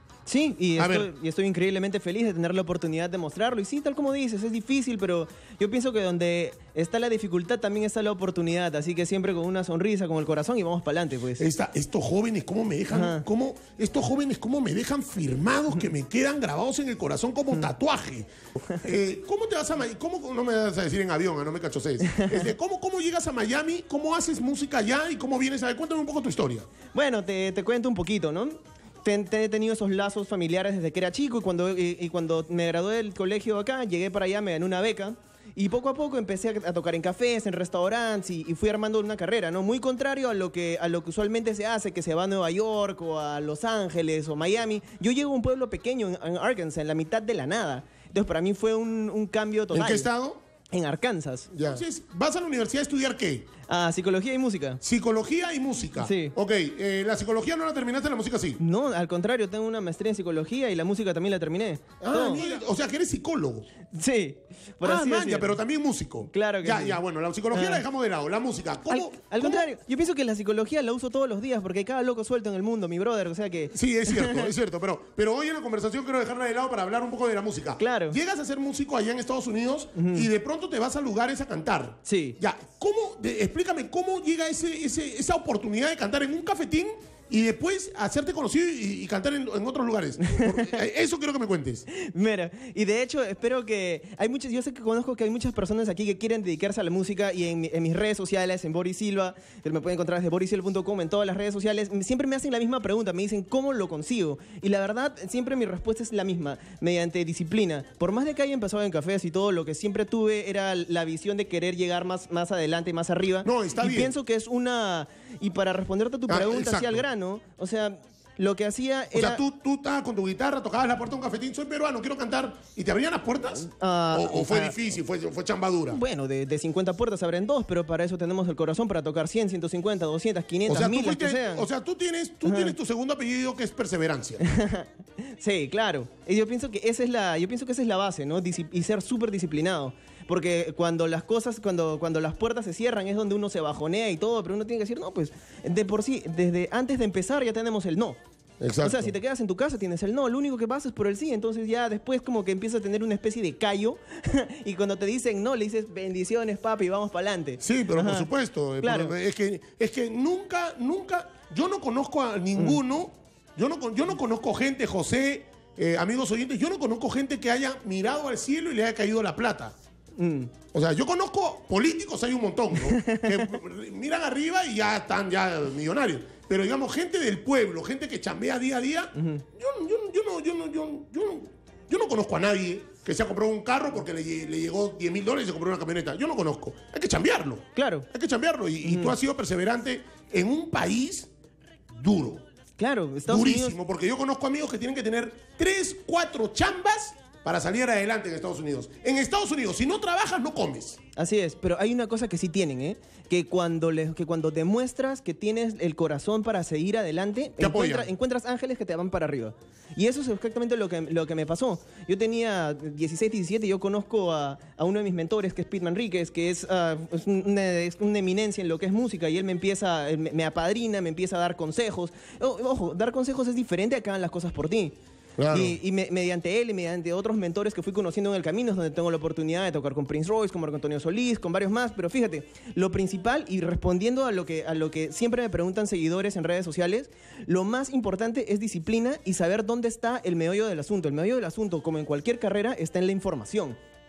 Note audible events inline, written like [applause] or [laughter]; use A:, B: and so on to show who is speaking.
A: Sí, y estoy, y estoy increíblemente feliz de tener la oportunidad de mostrarlo. Y sí, tal como dices, es difícil, pero yo pienso que donde está la dificultad también está la oportunidad. Así que siempre con una sonrisa, con el corazón y vamos para adelante, pues.
B: Esta- estos jóvenes, ¿cómo me dejan?
A: Ajá.
B: Cómo, estos jóvenes, ¿cómo me dejan firmados que me quedan grabados en el corazón como tatuaje? Eh, ¿Cómo te vas a Miami? ¿Cómo, no me vas a decir en avión, no me cachosees. Este, ¿cómo, ¿Cómo llegas a Miami? ¿Cómo haces música allá? ¿Y cómo vienes a ver? Cuéntame un poco tu historia.
A: Bueno, te, te cuento un poquito, ¿no? He tenido esos lazos familiares desde que era chico y cuando, y, y cuando me gradué del colegio acá, llegué para allá, me gané una beca. Y poco a poco empecé a, a tocar en cafés, en restaurantes y, y fui armando una carrera, ¿no? Muy contrario a lo, que, a lo que usualmente se hace, que se va a Nueva York o a Los Ángeles o Miami. Yo llego a un pueblo pequeño en, en Arkansas, en la mitad de la nada. Entonces para mí fue un, un cambio total.
B: ¿En qué estado?
A: En Arkansas.
B: Entonces, ¿vas a la universidad a estudiar qué?
A: Ah, psicología y música.
B: Psicología y música.
A: Sí.
B: Ok, eh, la psicología no la terminaste, la música sí.
A: No, al contrario, tengo una maestría en psicología y la música también la terminé.
B: Ah,
A: Todo.
B: mira, o sea que eres psicólogo.
A: Sí, por
B: ah,
A: así
B: man, ya,
A: decirlo.
B: pero también músico.
A: Claro que
B: ya,
A: sí.
B: Ya, bueno, la psicología
A: Ah.
B: la dejamos de lado, la música.
A: Al,
B: ¿Cómo?
A: al
B: cómo-
A: contrario, yo pienso que la psicología la uso todos los días porque hay cada loco suelto en el mundo, mi brother, o sea que...
B: Sí, es cierto, [laughs] es cierto, pero, pero hoy en la conversación quiero dejarla de lado para hablar un poco de la música.
A: Claro.
B: Llegas a ser músico allá en Estados Unidos y de pronto te vas a lugares a cantar.
A: Sí.
B: Ya, ¿cómo, explícame, cómo llega ese, ese- esa oportunidad de cantar en un cafetín y después hacerte conocido y, y cantar en, en otros lugares? Porque, [laughs] eh, eso quiero que me cuentes.
A: Mira, y de hecho espero que hay muchas, yo sé que conozco que hay muchas personas aquí que quieren dedicarse a la música y en, mi- en mis redes sociales, en Boris Silva, que me pueden encontrar desde borisilva.com, en todas las redes sociales, siempre me hacen la misma pregunta, me dicen cómo lo consigo. Y la verdad, siempre mi respuesta es la misma, mediante disciplina. Por más de que haya empezado en cafés y todo, lo que siempre tuve era la visión de querer llegar más, más adelante, más arriba.
B: No, está
A: y
B: bien.
A: pienso que es una... Y para responderte a tu
B: Ah,
A: pregunta así al grano, o sea... Lo que hacía
B: O
A: era...
B: sea, tú, tú estabas con tu guitarra, tocabas la puerta de un cafetín, soy peruano, quiero cantar, y te abrían las puertas.
A: Ah,
B: o, o fue
A: ah.
B: difícil, fue, fue chambadura.
A: Bueno, de, de 50 puertas abren dos, pero para eso tenemos el corazón para tocar 100, 150, 200, 500,
B: O sea,
A: 1000, las que
B: fuiste-
A: sean.
B: o sea, tú tienes, tú tienes tu segundo apellido que es perseverancia. [laughs]
A: sí, claro. Y yo pienso que esa es la, yo pienso que esa es la base, ¿no? Y ser súper disciplinado. Porque cuando las cosas, cuando, cuando las puertas se cierran es donde uno se bajonea y todo, pero uno tiene que decir, no, pues, de por sí, desde antes de empezar ya tenemos el no.
B: Exacto.
A: O sea, si te quedas en tu casa tienes el no, lo único que pasa es por el sí, entonces ya después como que empiezas a tener una especie de callo [laughs] y cuando te dicen no, le dices bendiciones papi, vamos para adelante.
B: Sí, pero por supuesto. eh,
A: Claro.
B: es, que, es que nunca, nunca, yo no conozco a ninguno, yo, no, yo no conozco gente, José, eh, amigos oyentes, yo no conozco gente que haya mirado al cielo y le haya caído la plata.
A: Mm.
B: O sea, yo conozco políticos, hay un montón, ¿no? que [laughs] miran arriba y ya están ya millonarios. Pero digamos, gente del pueblo, gente que chambea día a día, yo, yo- yo no, yo, no, yo, yo no- yo no conozco a nadie que se ha comprado un carro porque le, lle- le llegó 10 mil dólares y se compró una camioneta. Yo no conozco. Hay que chambearlo.
A: Claro.
B: Hay que chambearlo. Y, y tú has sido perseverante en un país duro.
A: Claro, Estados
B: durísimo.
A: Unidos
B: Porque yo conozco amigos que tienen que tener 3, 4 chambas para salir adelante en Estados Unidos. En Estados Unidos, si no trabajas, no comes.
A: Así es, pero hay una cosa que sí tienen, ¿eh? Que cuando, le- que cuando demuestras que tienes el corazón para seguir adelante, encuentra- encuentras ángeles que te van para arriba. Y eso es exactamente lo que, lo que me pasó. Yo tenía 16, 17, y yo conozco a, a uno de mis mentores, que es Pete Manríquez, que es, ah, es una, es una eminencia en lo que es música, y él me empieza, me, me apadrina, me empieza a dar consejos. O- ojo, dar consejos es diferente a que hagan las cosas por ti.
B: Claro.
A: Y, y me- mediante él y mediante otros mentores que fui conociendo en el camino, es donde tengo la oportunidad de tocar con Prince Royce, con Marco Antonio Solís, con varios más. Pero fíjate, lo principal y respondiendo a lo que, a lo que siempre me preguntan seguidores en redes sociales, lo más importante es disciplina y saber dónde está el meollo del asunto. El meollo del asunto, como en cualquier carrera, está en la información.